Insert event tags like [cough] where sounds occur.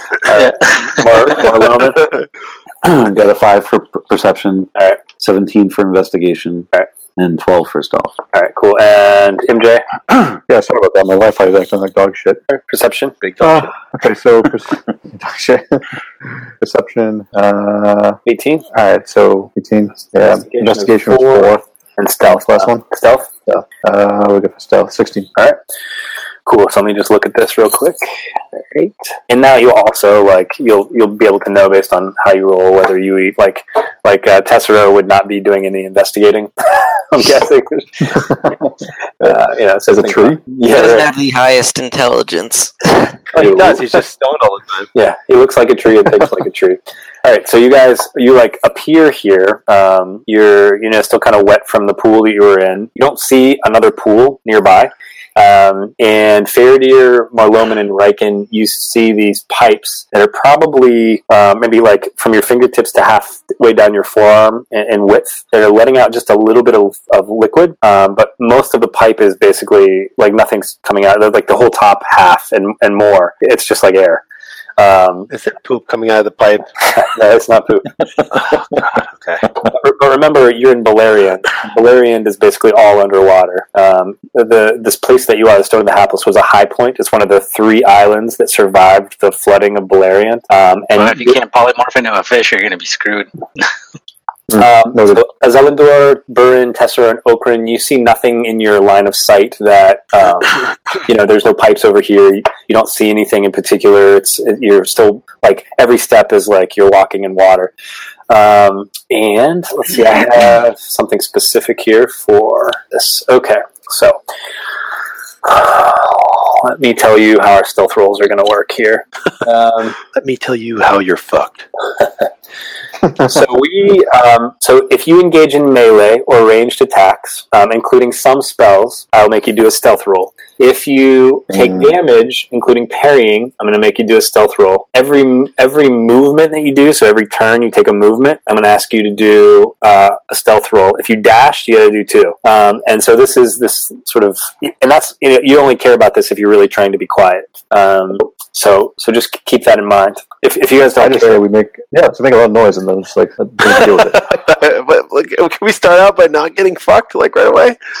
[laughs] More, more Roman. [clears throat] Got a five for per- perception, All right. seventeen for investigation, All right. and twelve for stealth. All right, cool. And MJ, Yeah, sorry about that. My Wi-Fi is acting like dog shit. perception. Uh, Ah, okay, [laughs] so perce- dog shit. perception. Uh, 18. all right, so eighteen. Yeah, Investigation is investigation was four. four. And Stealth, last one. Stealth. So, uh, we got for stealth sixteen. All right. Cool. So let me just look at this real quick. All right. And now you'll also like you'll you'll be able to know based on how you roll whether you eat like like uh, Tessero would not be doing any investigating. [laughs] I'm [laughs] guessing. uh, you know, it says it true? He Yeah, doesn't right. have the highest intelligence. Oh, he does. He's just stoned all the time. Yeah, he looks like a tree and thinks like a tree. All right, so you guys, you like appear here. Um, you're you know still kind of wet from the pool that you were in. You don't see another pool nearby, Um, and Faradir, Marloman, and Riken, you see these pipes that are probably uh, maybe like from your fingertips to halfway down your forearm in, in width. They're letting out just a little bit of, of liquid, um, but most of the pipe is basically like nothing's coming out. Like the whole top half and, and more, it's just like air. Um, [laughs] Is there poop coming out of the pipe? no, it's not poop. Okay. But but remember, you're in Beleriand. Beleriand is basically all underwater. Um, the this place that you are, the Stone of the Hapless, was a high point. It's one of the three islands that survived the flooding of Beleriand. Um, [laughs] and But if you can't polymorph into a fish, you're gonna be screwed. Um, Noted. so Azalindor, Burin, Tessera, and Okrin, you see nothing in your line of sight that, um, you know, there's no pipes over here. You, you don't see anything in particular. It's You're still, like, every step is like you're walking in water. Um, and let's see, I have something specific here for this. Okay, so [sighs] let me tell you how our stealth rolls are going to work here. Um, Let me tell you how you're [laughs] fucked. so we um, so if you engage in melee or ranged attacks um, including some spells i'll make you do a stealth roll if you take Mm. damage including parrying i'm going to make you do a stealth roll every every movement that you do so every turn you take a movement i'm going to ask you to do uh, a stealth roll if you dash you got to do two um, and so this is this sort of and that's you, know, you only care about this if you're really trying to be quiet um, so so just keep that in mind if, if you guys I don't just care say we make yeah, so make a lot of noise and then it's like don't [laughs] deal with it. but, look, can we start out by not getting fucked like right [laughs] away?